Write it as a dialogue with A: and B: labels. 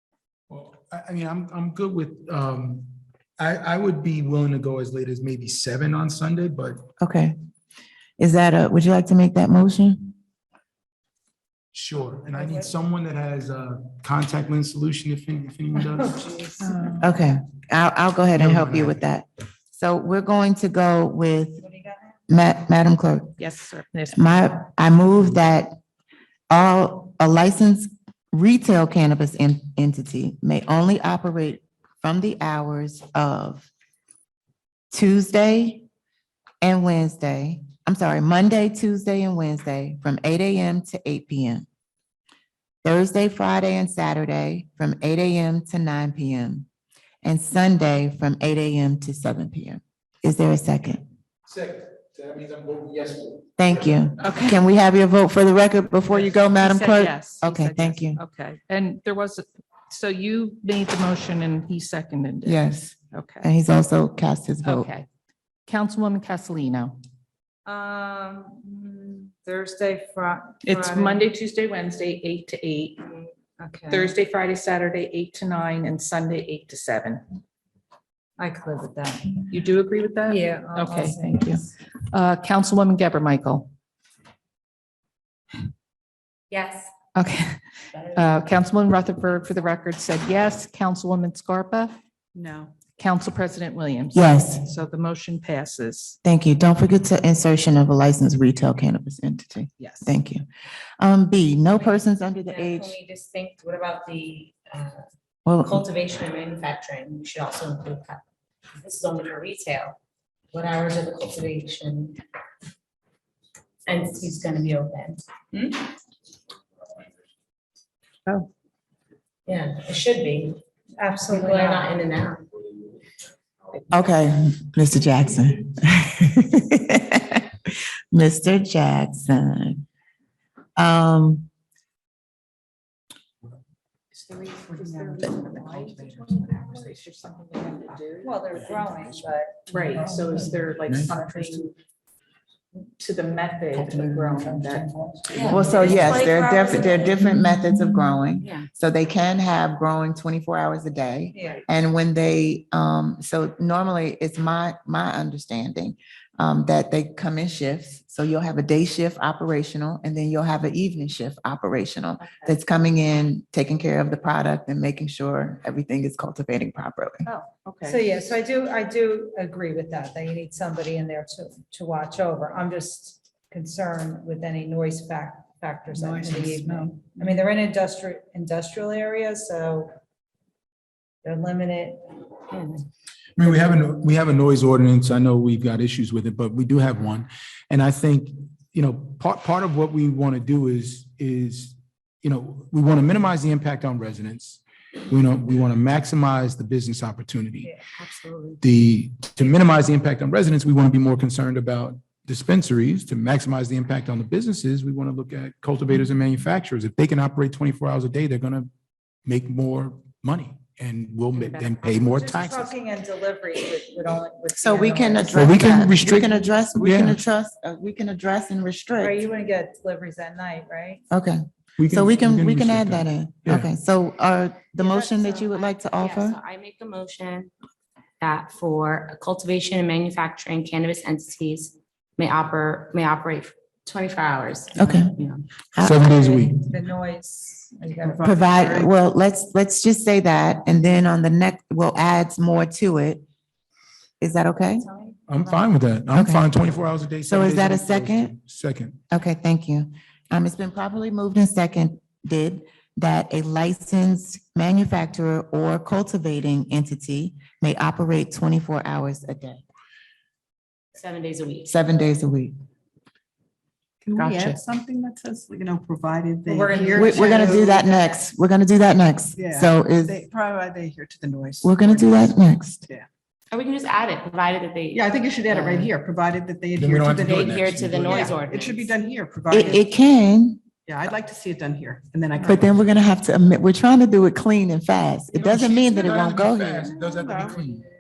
A: Well, I, I mean, I'm, I'm good with, um, I, I would be willing to go as late as maybe seven on Sunday, but
B: Okay. Is that a, would you like to make that motion?
A: sure. And I need someone that has a contact lens solution if, any- if anyone does.
B: Okay, I'll, I'll go ahead and help you with that. So we're going to go with, Ma- Madam Clerk,
C: Yes, sir. There's-
B: my, I move that all, a licensed retail cannabis en- entity may only operate from the hours of Tuesday and Wednesday, I'm sorry, Monday, Tuesday, and Wednesday from eight AM to eight PM. Thursday, Friday, and Saturday from eight AM to nine PM, and Sunday from eight AM to seven PM. Is there a second?
A: Second, that means I'm voting yes.
B: Thank you.
C: Okay.
B: Can we have your vote for the record before you go, Madam
C: He said
B: Clerk?
C: yes. He
B: Okay,
C: said
B: thank
C: yes.
B: you.
C: Okay, and there was, so you made the motion and he seconded it?
B: Yes, and
C: Okay,
B: he's also cast his vote.
C: okay. Councilwoman Castellino,
D: Um, Thursday, Fri-
C: it's
D: Friday.
C: Monday, Tuesday, Wednesday, eight to eight,
D: Okay,
C: Thursday, Friday, Saturday, eight to nine, and Sunday, eight to seven.
D: I could with that.
C: You do agree with that?
D: Yeah. I'll- I'll
C: Okay,
D: say
C: thank you.
D: yes.
C: Uh, Councilwoman Geber Michael,
D: Yes.
C: okay. Uh, Councilwoman Rutherford, for the record, said yes. Councilwoman Scarpa? No. Council President Williams?
B: Yes.
C: So the motion passes.
B: Thank you. Don't forget to insertion of a licensed retail cannabis entity.
C: Yes.
B: Thank you. Um, B, no persons under the age,
E: Can we just think, what about the uh,
B: well,
E: cultivation and manufacturing? We should also include that. This is only for retail. What hours are the cultivation? And he's gonna be open.
C: Oh.
E: Yeah, it should be. People
D: Absolutely
E: are
D: not.
E: not in and out.
B: okay, Mr. Jackson. Mr. Jackson. Um,
D: Well, they're growing, but
C: Right, so is there like something to the method of growing that?
B: well, so yes, there are different, there are different methods
C: Mm-hmm.
B: of growing.
E: Yeah.
B: So they can have growing twenty-four hours a day.
D: yeah,
B: And when they, um, so normally it's my, my understanding, um, that they come in shifts. So you'll have a day shift operational and then you'll have an evening shift operational that's coming in, taking care of the product and making sure everything is cultivating properly.
D: so yeah, so I do, I do agree with that, that you need somebody in there to, to watch over. I'm just concerned with any noise fac- factors in the evening. I mean, they're in industrial, industrial areas, so they're limited.
A: I mean, we have a, we have a noise ordinance. I know we've got issues with it, but we do have one. And I think, you know, part, part of what we want to do is, is, you know, we want to minimize the impact on residents. You know, we want to maximize the business opportunity.
D: Absolutely.
A: The, to minimize the impact on residents, we want to be more concerned about dispensaries. To maximize the impact on the businesses, we want to look at cultivators and manufacturers. If they can operate 24 hours a day, they're going to make more money and we will then pay more
D: Just
A: taxes.
D: trucking and deliveries would, would only. would
B: So
D: be
B: we
D: annoying.
B: can
A: Well,
B: address
A: we can
B: that. We
A: restrict-
B: can address, we can
A: Yeah.
B: address, uh, we can address and
D: Right,
B: restrict.
D: you wouldn't get deliveries at night, right?
B: Okay, so we can, we can
A: restrict
B: add that in.
A: Yeah.
B: Okay, so, uh, the
E: Yeah,
B: motion that
E: so
B: you would
E: I-
B: like to
E: yeah,
B: offer?
E: so I make a motion that for a cultivation and manufacturing cannabis entities may oper, may operate twenty-four hours.
B: Okay.
E: You know,
A: Seven days a week.
D: The noise. you gotta-
B: Provide, well, let's, let's just say that, and then on the next, we'll add more to it. Is that okay?
A: I'm fine with that. I'm
B: Okay.
A: fine, twenty-four hours a day.
B: So
A: seven
B: is
A: days
B: that a
A: week, I was
B: second?
A: too. Second.
B: Okay, thank you. Um, it's been properly moved and seconded that a licensed manufacturer or cultivating entity may operate twenty-four hours a day,
E: Seven days a week.
B: seven days a week.
F: Can we
C: Gotcha.
F: add something that says, you know, provided they.
D: We're gonna-
F: adhere
B: We're, we're gonna do
F: to-
B: that next. We're gonna do that next.
F: Yeah.
B: So is,
F: They, provided they adhere to the noise.
B: we're gonna do that next.
E: Or we can just add it, provided that they.
F: Yeah, I think you should add it right here, provided that they
A: Then we don't
F: adhere to
A: have
F: the.
A: to do it
F: Um, noise.
E: adhere
A: next.
E: to the
A: Yeah.
E: noise
F: Yeah, It
E: ordinance.
F: should be done here,
B: It,
F: provided.
B: it can,
F: Yeah, I'd like to see it done here and then I.
B: but then we're gonna have to admit, we're trying to do it clean and fast. It doesn't mean that it
A: Doesn't have
B: won't
A: to
B: go
A: be
B: here.
A: fast. It Does have to be clean.